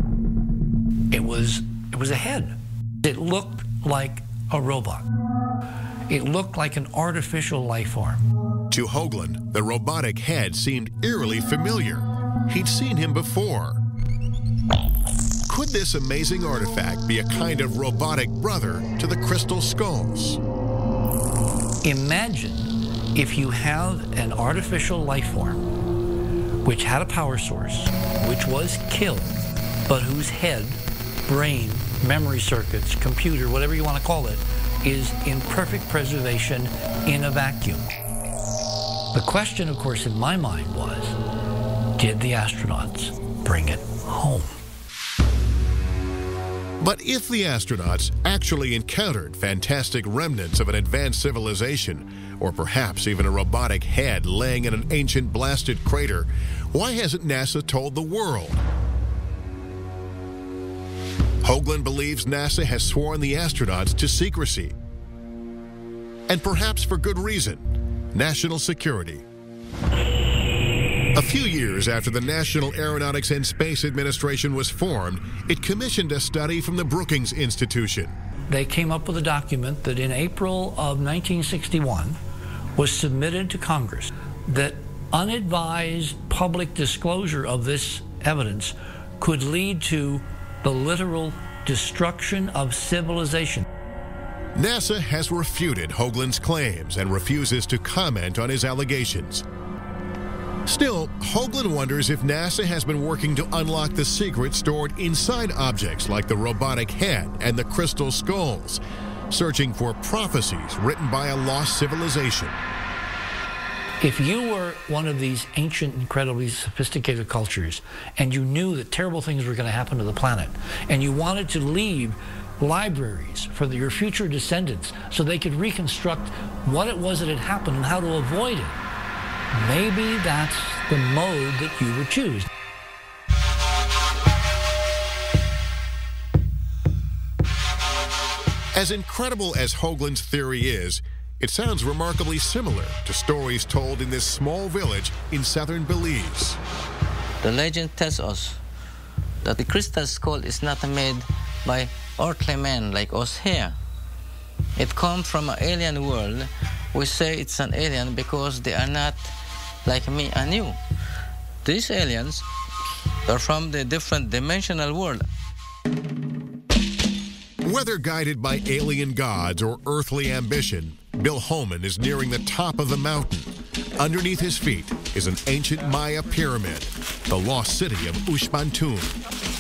It was it was a head. It looked like a robot. It looked like an artificial life form. To Hoagland, the robotic head seemed eerily familiar. He'd seen him before. Could this amazing artifact be a kind of robotic brother to the crystal skulls? Imagine if you have an artificial life form which had a power source, which was killed, but whose head, brain, memory circuits, computer, whatever you want to call it, is in perfect preservation in a vacuum. The question, of course, in my mind was, did the astronauts bring it home? But if the astronauts actually encountered fantastic remnants of an advanced civilization, or perhaps even a robotic head laying in an ancient blasted crater, why hasn't NASA told the world? Hoagland believes NASA has sworn the astronauts to secrecy. And perhaps for good reason national security. A few years after the National Aeronautics and Space Administration was formed, it commissioned a study from the Brookings Institution. They came up with a document that in April of 1961 was submitted to Congress that unadvised public disclosure of this evidence could lead to the literal destruction of civilization. NASA has refuted Hoagland's claims and refuses to comment on his allegations. Still, Hoagland wonders if NASA has been working to unlock the secrets stored inside objects like the robotic head and the crystal skulls, searching for prophecies written by a lost civilization. If you were one of these ancient, incredibly sophisticated cultures and you knew that terrible things were going to happen to the planet and you wanted to leave libraries for the, your future descendants so they could reconstruct what it was that had happened and how to avoid it, maybe that's the mode that you would choose. As incredible as Hoagland's theory is, it sounds remarkably similar to stories told in this small village in southern Belize. The legend tells us that the crystal skull is not made by earthly men like us here. It comes from an alien world. We say it's an alien because they are not like me and you. These aliens are from the different dimensional world. Whether guided by alien gods or earthly ambition, Bill Homan is nearing the top of the mountain. Underneath his feet is an ancient Maya pyramid, the lost city of Ushbantun.